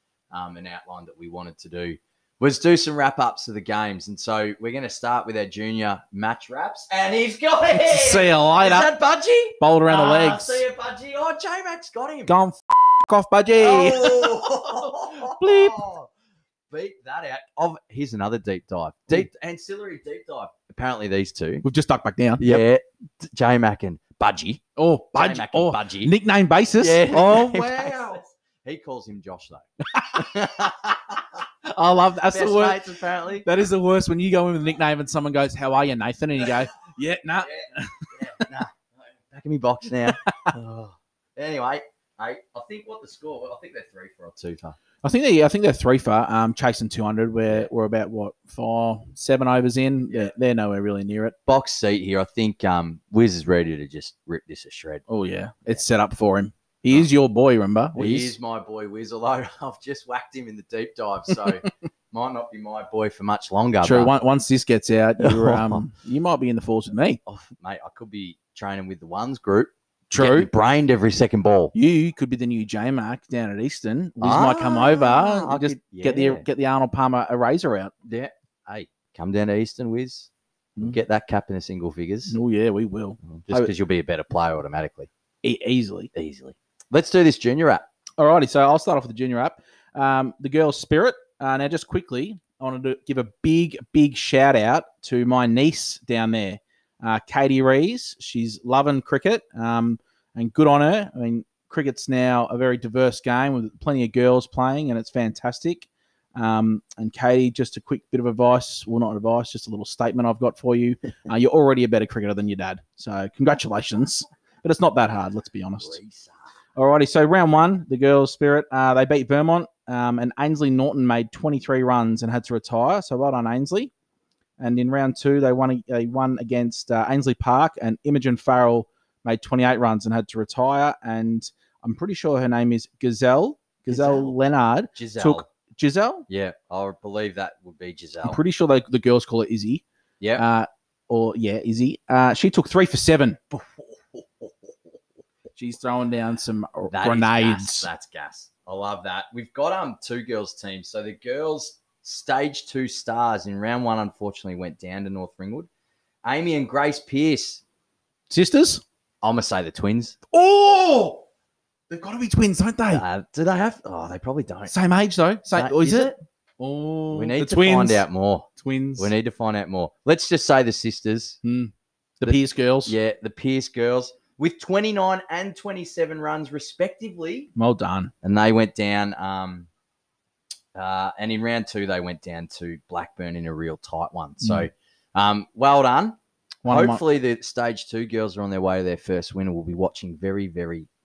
um, and outlined that we wanted to do was do some wrap ups of the games, and so we're going to start with our junior match wraps, and he's got it. See you is later. that Budgie? Bowled around the Ah, legs. See you, Budgie. Oh, J Max got him. Gone f- off, budgie. Oh. Bleep. Beat that out. Of here's another deep dive. Deep ancillary deep dive. Apparently these two. We've just ducked back down. Yeah. J Mac and Budgie. Oh, budgie. J-Mac and Oh, Budgie. nickname basis. Yeah. Oh, Nickname wow. basis. He calls him Josh though. I love that. That's Best the worst. mates, apparently. That is the worst when you go in with a nickname and someone goes, "How are you, Nathan?" and you go, "Yeah, nah." Yeah. yeah, nah. Back in me box now. Oh. Anyway, I, I think what the score. I think they're three for a two for. I think they, I think they're three for um, chasing two hundred. We're we're about what four, seven overs in. Yeah, they're nowhere really near it. Box seat here. I think um Wiz is ready to just rip this a shred. Oh yeah, it's set up for him. He is your boy, remember? He is my boy Wiz, although I've just whacked him in the deep dive, so might not be my boy for much longer. True. but- Once, once this gets out, you're, um, you might be in the force with me. Oh, mate, I could be training with the ones group. True. Getting brained every second ball. You could be the new J Mark down at Easton. Wiz might come Ah, over. I you just could- get yeah. the get the Arnold Palmer eraser out. Yeah. Hey, come down to Eastern, Wiz. Mm. Get that cap in the single figures. Oh yeah, we will Just because you'll be a better player automatically, e- easily. easily. Let's do this junior app. Alrighty, so I'll start off with the junior app. Um, the girls' spirit. Uh, now, just quickly, I wanted to give a big, big shout out to my niece down there, uh, Katie Rees. She's loving cricket, um, and good on her. I mean, cricket's now a very diverse game with plenty of girls playing, and it's fantastic. Um, and Katie, just a quick bit of advice, well, not advice, just a little statement I've got for you. Uh, you're already a better cricketer than your dad, so congratulations. But it's not that hard, let's be honest. Lisa. Alrighty, so round one, the girls' spirit, uh, they beat Vermont, um, and Ainsley Norton made 23 runs and had to retire. So well done, Ainsley. And in round two, they won. They won against uh, Ainsley Park, and Imogen Farrell made 28 runs and had to retire. And I'm pretty sure her name is Gazelle Gazelle, Gazelle. Leonard. Giselle. Took- Giselle. yeah, I believe that would be I'm Giselle. pretty sure they, the girls call her Izzy. yeah. Uh, or yeah, Izzy. Uh, she took three for seven. She's throwing down some That is gas. grenades. That's gas. I love that. We've got um two girls teams. So the girls stage two stars in round one unfortunately went down to North Ringwood. Amy and Grace Pierce. Sisters. I'm gonna say the twins. Oh, they've got to be twins, don't they? Uh, do they have? Oh, they probably don't. Same age though. Same. That- oh, is, is it? it? Oh, We the need to twins. find out more. Twins. We need to find out more. Let's just say the sisters. the Pierce girls. Yeah, the Pierce girls with 29 and 27 runs respectively, Well done. and they went down. Um, uh, and in round two, they went down to Blackburn in a real tight one. So, um, well done. Mm. One of my- Hopefully, the stage two girls are on their way to their first winner. We'll be watching very, very